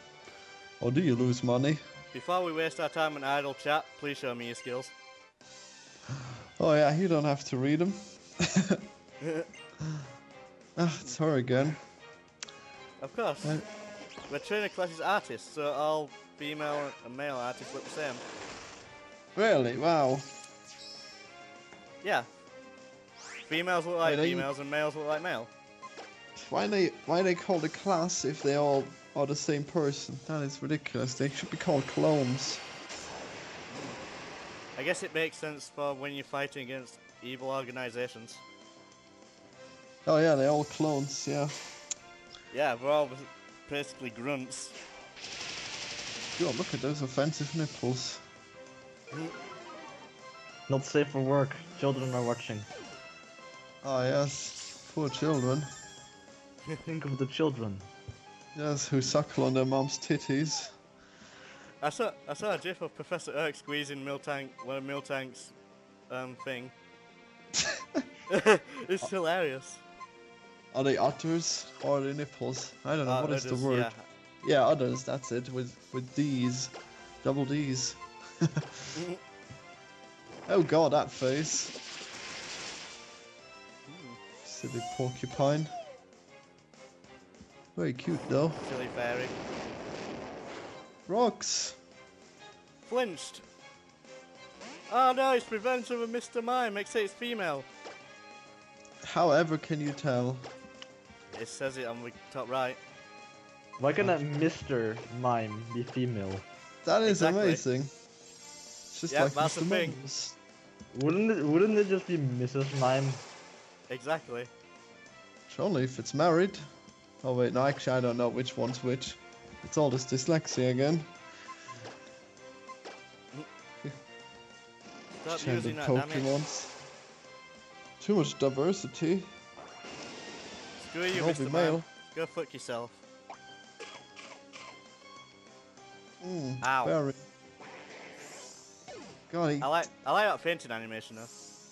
Or do you lose money? Before we waste our time in idle chat, please show me your skills. Oh yeah, you don't have to read them. ah, it's her again. Of course. Uh, We're trainer class is artists, so all female and male artists look the same. Really? Wow. Yeah. Females look like Wait, are you- females and males look like male. Why they why they called a class if they all are the same person? That is ridiculous. They should be called clones. I guess it makes sense for when you're fighting against evil organizations. Oh yeah, they're all clones. Yeah. Yeah, we're all basically grunts. God, look at those offensive nipples. Not safe for work. Children are watching. Ah yes, poor children. Think of the children. Yes, who suckle on their mom's titties. I saw I saw a gif of Professor Urk squeezing Miltank one of Miltank's um thing. it's hilarious. Are they udders or are they nipples? I don't know. Uh, what is others, the word? Yeah. Yeah, udders. That's it. With with D's, double D's. oh God, that face. Silly porcupine. Very cute though. Silly fairy. Rocks. Flinched. Oh no, it's Revenge of a Mr. Mime, except it's female. However, can you tell? It says it on the top right. Why can a Mr. Mime be female? That is Exactly. amazing. It's just Yep, like that's Mr. the thing. Wouldn't it, wouldn't it just be Mrs. Mime? Exactly. Only if it's married. Oh wait, no, actually I don't know which one's which. It's all this dyslexia again. Stop Champion using that, damn it. Pokemons. Too much diversity. Screw you, Mr. be Man. male. Go fuck yourself. Mm, Ow. Very. God, he, I like I like that fainting animation though.